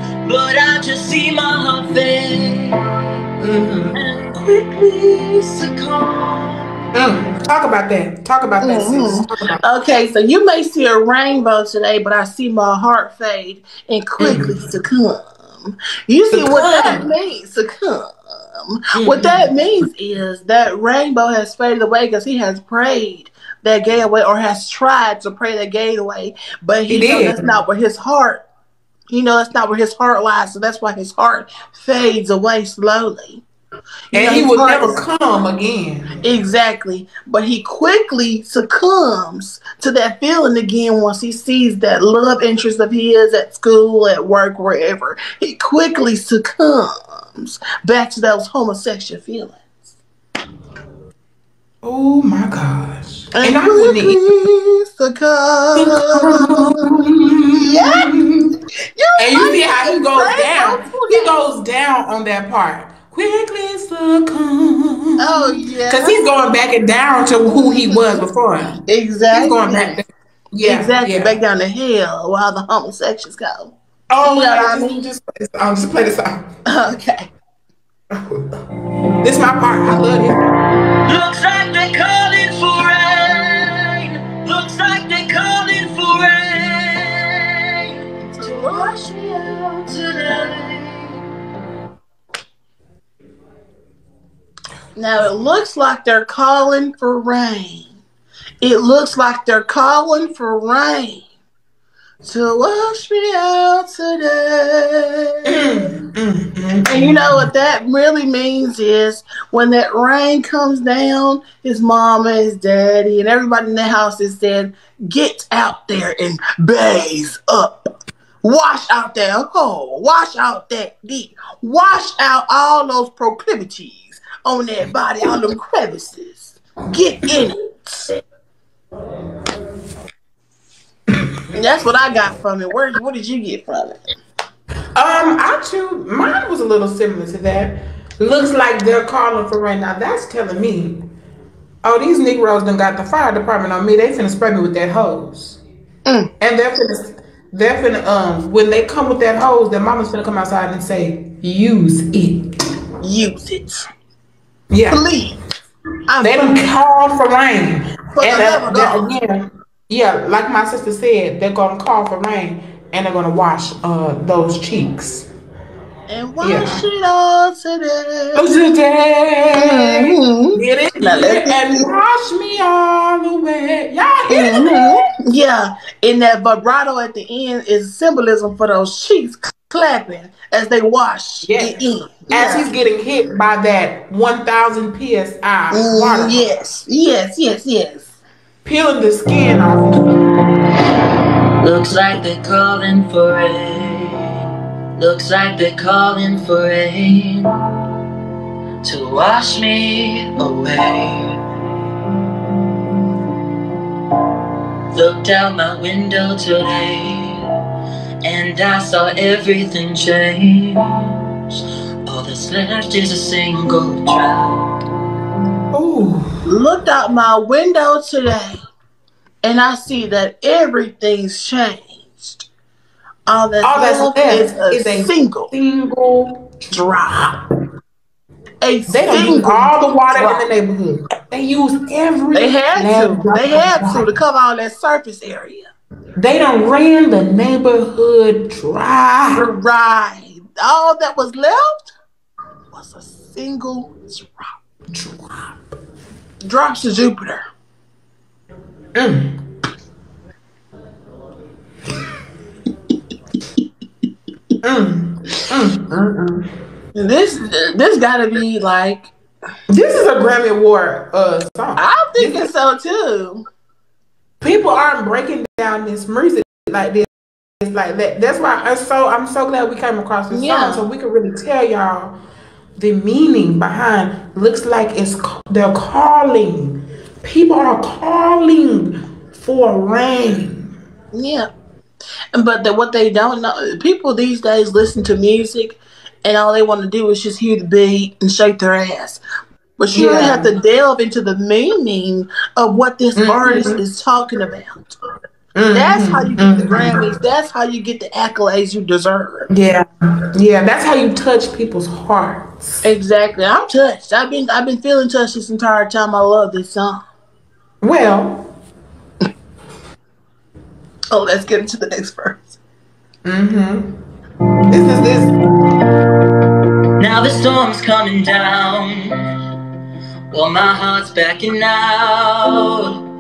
but I just see my. And quickly succumb. Mm, talk about that. Talk about that, sis. Mhm. Talk about Okay, so you may see a rainbow today, but I see my heart fade and quickly succumb. You see what that Succumb. means? Succumb. What that means is that rainbow has faded away because he has prayed that gate away or has tried to pray that gate away, but he, He know did. that's not where his heart. You know that's not where his heart lies, so that's why his heart fades away slowly. You And know, he will never come again. Exactly. But he quickly succumbs to that feeling again once he sees that love interest of his at school, at work, wherever. He quickly succumbs back to those homosexual feelings. Oh my gosh. And, And I wouldn't quickly succumb. Yeah. And you see how he goes down. He goes down on that part. Quickly succumb. Oh, yeah. Because he's going back and down to who he was before. Exactly. He's going back. down. Yeah, exactly. yeah. Back down to hell while the homosexuals go. Oh, You know yeah, I just, mean? just, play this- um, just play this song. Okay. This is my part. I love it. Looks like they're calling for Now it looks like they're calling for rain. It looks like they're calling for rain to wash me out today. Mm, mm, mm And you know mm. what that really means is when that rain comes down, his mama, his daddy, and everybody in the house is said, get out there and blaze up. Wash out that hole. Wash out that deep. Wash out all those proclivities on that body, all them crevices. Get in it. And that's what I got from it. Where what did you get from it? Um, I too, mine was a little similar to that. Looks like they're calling for right Now that's telling me, oh, these Negroes done got the fire department on me. They finna spray me with that hose. Mm. And they're finna, they're finna, um, when they come with that hose, their mama's finna come outside and say, use it. Use it. Yeah. Please. they don't call for rain. And uh, again, yeah, like my sister said, they're gonna call for rain and they're gonna wash uh those cheeks. And wash Yeah. it all today. Oh, today. Mhm. Get it? Now and wash me all the way. Y'all hear Mhm. that? Yeah, and that vibrato at the end is symbolism for those cheeks clapping as they wash Yes. it in. As Yeah. he's getting hit by that 1000 psi Mm, water. yes, yes, yes, yes. Peeling the skin off. Looks like they're calling for rain. Looks like they're calling for rain to wash me away. Looked out my window today and I saw everything change. All that's left is a single drop. Ooh. Looked out my window today and I see that everything's changed. All that's, All that's left left is a is a single single drop. A They don't use single all the water drop. in the neighborhood. They use every They had to. drop They had to to cover all that surface area. They don't ran the neighborhood dry. Right. All that was left was a single drop. Drop. Drops to Jupiter. Mm. Mm. Mm. Mm. And This this gotta be like This is a Grammy Award uh, song. I'm thinking so too. People aren't breaking down this music like this. It's like that. That's why I'm so I'm so glad we came across this Yeah. song so we can really tell y'all the meaning behind. Looks like it's they're calling. People are calling for rain. Yeah. But the, what they don't know, people these days listen to music and all they want to do is just hear the beat and shake their ass. But you really Yeah. have to delve into the meaning of what this Mhm. artist is talking about. That's how you get the Grammys. That's how you get the accolades you deserve. Yeah, yeah. That's how you touch people's hearts. Exactly. I'm touched. I've been I've been feeling touched this entire time. I love this song. Well, Oh, let's get into the next verse. mm-hmm. This is this. Now the storm's coming down. Well, my heart's backing out.